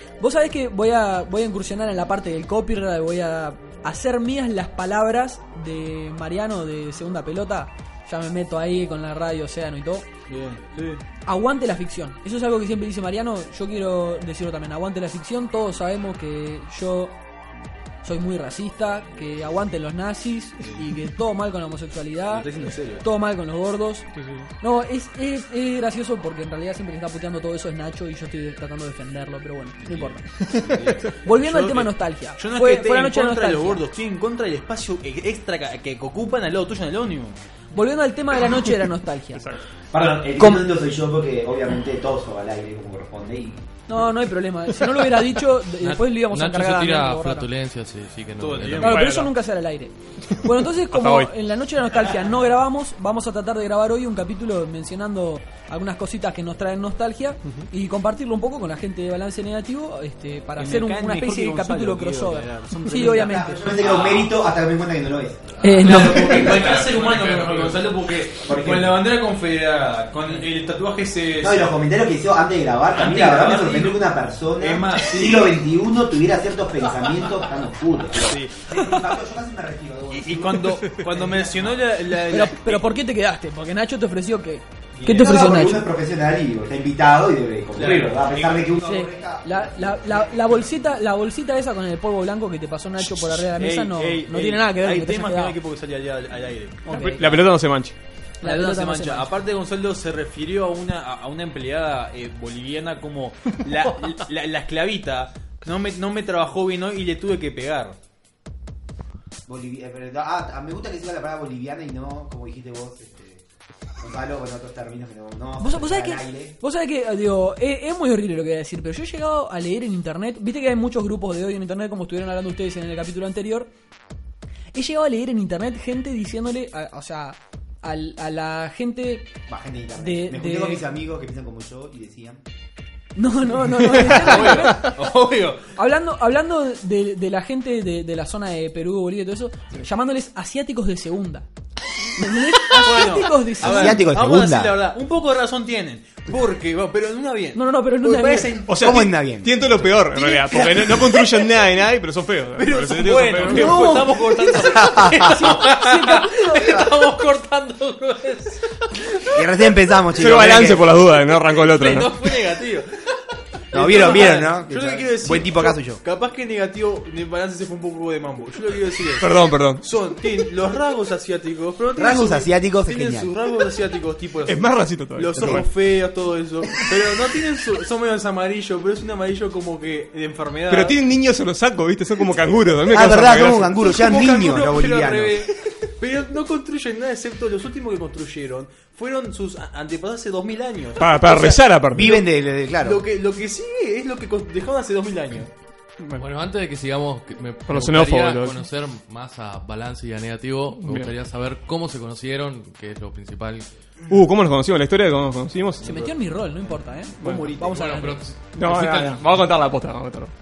Vos sabés que voy a, voy a incursionar en la parte del copyright, voy a hacer mías las palabras de Mariano de Segunda Pelota. Ya me meto ahí con la radio Océano y todo. Bien, Aguante la ficción. Eso es algo que siempre dice Mariano. Yo quiero decirlo también. Aguante la ficción. Todos sabemos que yo soy muy racista, que aguanten los nazis y que todo mal con la homosexualidad, en serio. todo mal con los gordos. Sí, sí. No, es, es, es gracioso porque en realidad siempre que está puteando todo eso es Nacho y yo estoy tratando de defenderlo, pero bueno, no importa. Volviendo al Yo- tema nostalgia. Yo no Fue- es que fue la noche esté de en contra de los nostalgia. gordos, estoy en contra del espacio e- extra ca- que ocupan al lado tuyo en el ómnibus. Volviendo al tema de la noche de la nostalgia. Perdón, el Com- comando soy yo porque obviamente todo va al aire como corresponde y No, no hay problema. Si no lo hubiera dicho, de- después le íbamos a Nacho cargar se a tira Damián, lo borraron. flatulencias, sí, sí que no. Todo el no- tiempo. Claro, pero Bueno. eso nunca sale al aire. Bueno, entonces, como hoy. en la noche de la nostalgia no grabamos, vamos a tratar de grabar hoy un capítulo mencionando algunas cositas que nos traen nostalgia y compartirlo un poco con la gente de Balance Negativo este, para Que me hacer un- caen una mejor especie que de Gonzalo, capítulo quiero crossover. aclarar. Son Sí, tremendos. obviamente. Yo pensé que era un mérito hasta que me di cuenta que no lo es. Eh, no. Cualquier ser humano mejor que Gonzalo porque ¿Por qué? con la bandera confederada, con el tatuaje ese. No, y los comentarios que hizo antes de grabar, Antes también de la verdad me grabar, sorprendió sí. que una persona Es más, sí. siglo XXI tuviera ciertos pensamientos tan oscuros. Sí. Impactó, Yo casi me retiro. debo Y, y decirlo. cuando, cuando mencionó la. la- Pero, la- pero ¿por qué te quedaste? Porque Nacho te ofreció que... ¿Qué Bien. te No, no, ofreció porque uno Nacho? es profesional y está invitado y debe cumplirlo, ¿verdad? A pesar de que uno Sí. aborrezca- La, la, la, la bolsita la bolsita esa con el polvo blanco que te pasó Nacho por arriba de la mesa Ey, no, ey, no ey, tiene nada que ver Hay con lo que te temas que hayas no hay que quedado. porque salir al, al aire. Ok. La pelota no se mancha. La La pelota se no se mancha. mancha. Aparte, Gonzalo se refirió a una, a a una empleada eh, boliviana como la, la, la esclavita. No me, no me trabajó bien hoy y le tuve que pegar. Bolivia- pero- ah, ah, me gusta que siga la palabra boliviana y no, como dijiste vos, este, Gonzalo, con otros términos que no. no Vos, vos sabés al que, aire. vos sabés que, eh, digo, es, es muy horrible lo que voy a decir, pero yo he llegado a leer en internet, viste que hay muchos grupos de hoy en internet, como estuvieron hablando ustedes en el capítulo anterior, he llegado a leer en internet gente diciéndole, a- o sea, al- a la gente... Va, gente de internet. de- me junté de- con mis amigos que piensan como yo y decían. No, no, no, no, en serio, Obvio. Hablando, hablando de, de la gente de, de la zona de Perú, Bolivia y todo eso, llamándoles asiáticos de segunda. ¿Me entendés? asiáticos de A ver, segunda. Asiático de vamos a decir segunda. la verdad. Un poco de razón tienen. Porque, bueno, pero en una bien. No, no, no, pero en Porque una parecen- bien. O sea, ¿Cómo ti- anda bien? Tienen todo lo peor, en realidad. Porque no, no construyen nada de nadie, pero son feos. Por Pero eso son digo, son buenos. feos. No, estamos cortando. estamos cortando grueso. Y recién empezamos, chicos. Yo balance mirá pues. por las dudas, no arrancó el otro. No ¿no? fue negativo. No, vieron, vieron, ¿no? Yo lo que quiero decir. Buen tipo acá soy yo. Capaz que negativo, de balance se fue un poco de mambo. Yo lo que quiero decir es. Perdón, perdón. Son, tienen los rasgos asiáticos. Pero no tienen Rasgos sus- asiáticos es Tienen genial. sus rasgos asiáticos, tipo. Es más racito todavía. Los Pero ojos bueno. feos, todo eso. Pero no tienen su, son medio amarillo, pero es un amarillo como que de enfermedad. Pero tienen niños en los sacos, ¿viste? Son como canguros. A mí me Ah, causan verdad, gracia. como canguros, Son sean como niños canguros, los pero al bolivianos. revés. Pero no construyen nada excepto los últimos que construyeron fueron sus a- antepasados hace 2000 años. Para, para O sea, rezar aparte. Viven de, de- de- claro. Lo que, lo que sigue es lo que con- dejaron hace 2000 años. Bueno, antes de que sigamos, que me, Con me los xenófobos, gustaría los- conocer más a Balance y a Negativo. Me Bien. gustaría saber cómo se conocieron, que es lo principal. Uh, ¿cómo nos conocimos? ¿La historia de cómo nos conocimos? Se metió en mi rol, no importa, ¿eh? Bueno, Vamos vamos a Bueno, pero- No, no, resulta- no. Vamos a contar la posta. Vamos a contarlo.